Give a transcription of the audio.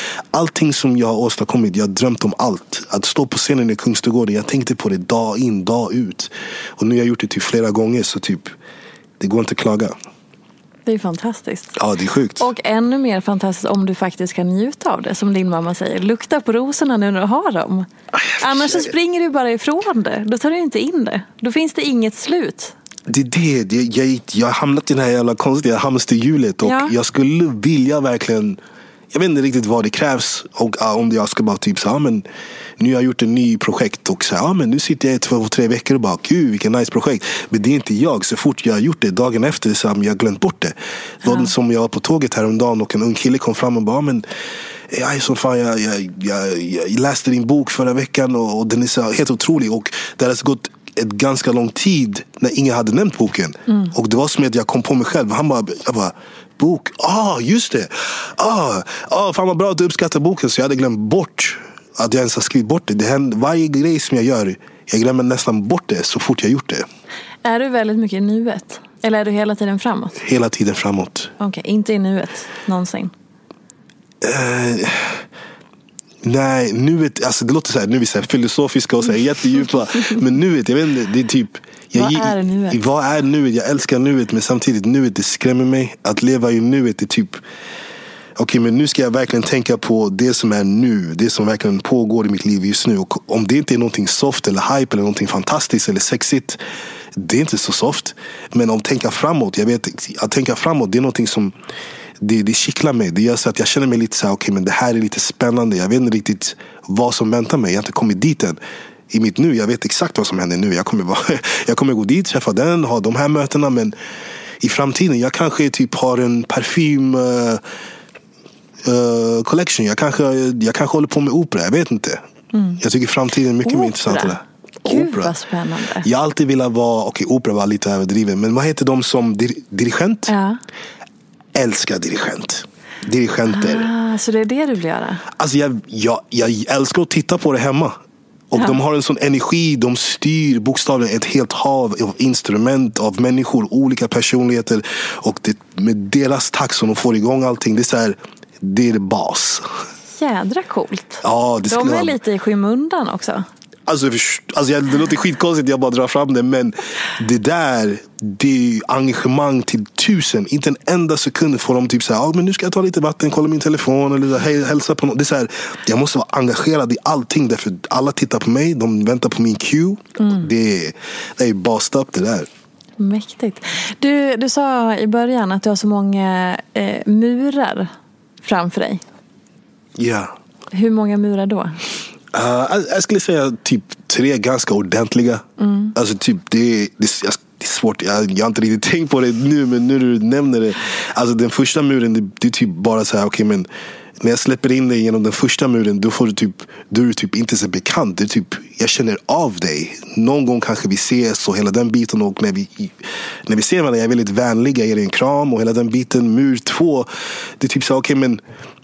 allting som jag har åstadkommit, jag har drömt om allt. Att stå på scenen i Kungsträdgården, jag tänkte på det dag in, dag ut. Och nu har jag gjort det typ flera gånger så typ, det går inte att klaga. Det är fantastiskt. Ja, det är sjukt. Och ännu mer fantastiskt om du faktiskt kan njuta av det. Som din mamma säger. Lukta på rosorna nu när du har dem. Annars så springer du bara ifrån det. Då tar du inte in det. Då finns det inget slut. Det är det. jag, jag har hamnat i det här jävla konstiga hamsterhjulet. Och Ja. jag skulle vilja verkligen... Jag vet inte riktigt vad det krävs. Och ja, om jag ska bara typ så, ja, men nu har jag gjort en ny projekt. Och så, ja, men nu sitter jag i två, tre veckor och bara, gud vilken nice projekt. Men det är inte jag. Så fort jag har gjort det, dagen efter så har jag glömt bort det. Någon som jag var på tåget häromdagen och en ung kille kom fram och bara, ja, men jag, så fan, jag, jag, jag, jag läste din bok förra veckan och, och den är så helt otrolig. Och det har gått ett ganska lång tid när ingen hade nämnt boken. Och det var som att jag kom på mig själv. Han bara, jag bara bok? Ah, just det! Ah, ah, fan vad bra att du uppskattar boken. Så jag hade glömt bort att jag ens har skrivit bort det. det händer, varje grej som jag gör, jag glömmer nästan bort det så fort jag gjort det. Är du väldigt mycket i nuet? Eller är du hela tiden framåt? Hela tiden framåt. Okej, inte i nuet någonsin. Eh, nej, nuet, alltså det låter så här, nu är vi så filosofiska och så här jättedjupa. men nuet, jag vet inte, det är typ jag, Vad är nuet? Vad är nuet? Jag älskar nuet men samtidigt nuet det skrämmer mig. Att leva i nuet är typ Okej men nu ska jag verkligen tänka på det som är nu. Det som verkligen pågår i mitt liv just nu. Och om det inte är någonting soft eller hype eller någonting fantastiskt eller sexigt. Det är inte så soft. Men om tänka framåt. Jag vet att tänka framåt det är någonting som det, det kittlar mig. Det gör så att jag känner mig lite så här, okej men det här är lite spännande. Jag vet inte riktigt vad som väntar mig. Jag har inte kommit dit än. I mitt nu, jag vet exakt vad som händer nu. Jag kommer, vara, jag kommer gå dit, träffa den, ha de här mötena. Men i framtiden, jag kanske typ har en parfym eh, eh, collection. Jag kanske, jag kanske håller på med opera, jag vet inte. Jag tycker framtiden är mycket mer Opera? intressant. än det. Gud vad spännande. Jag har alltid velat vara, okej opera var lite överdriven, men vad heter de som dir, dirigent? Ja. Älskar dirigent. Dirigenter. Ah, så det är det du vill göra? Alltså jag, jag, jag älskar att titta på det hemma. Och de har en sån energi, de styr bokstavligen ett helt hav av instrument, av människor, olika personligheter. Och det, med deras takt som de får igång allting, det är så här, det är bas. Jädra coolt. Ja, De är vara- lite i skymundan också. Alltså, alltså jag, det låter skitkonstigt jag bara drar fram det men det där det är engagemang till tusen. Inte en enda sekund får de typ så här, ah, men nu ska jag ta lite vatten, kolla min telefon eller hej, hälsa på någon. Det är så här, jag måste vara engagerad i allting därför alla tittar på mig, de väntar på min cue. Det, är- det är based up det där. Mäktigt. Du, du sa i början att du har så många eh, murar framför dig. Ja. Hur många murar då? Uh, jag, jag skulle säga typ tre ganska ordentliga. Alltså typ det, det, jag, det är svårt, jag, jag har inte riktigt tänkt på det nu men nu när du nämner det. Alltså den första muren det, det är typ bara så här, okej men när jag släpper in dig genom den första muren då får du typ, då är du typ inte så bekant. Det är typ, jag känner av dig. Någon gång kanske vi ses och hela den biten och när vi, när vi ser varandra jag är väldigt vänlig, jag ger dig en kram och hela den biten. Mur två, det är typ så här, okej men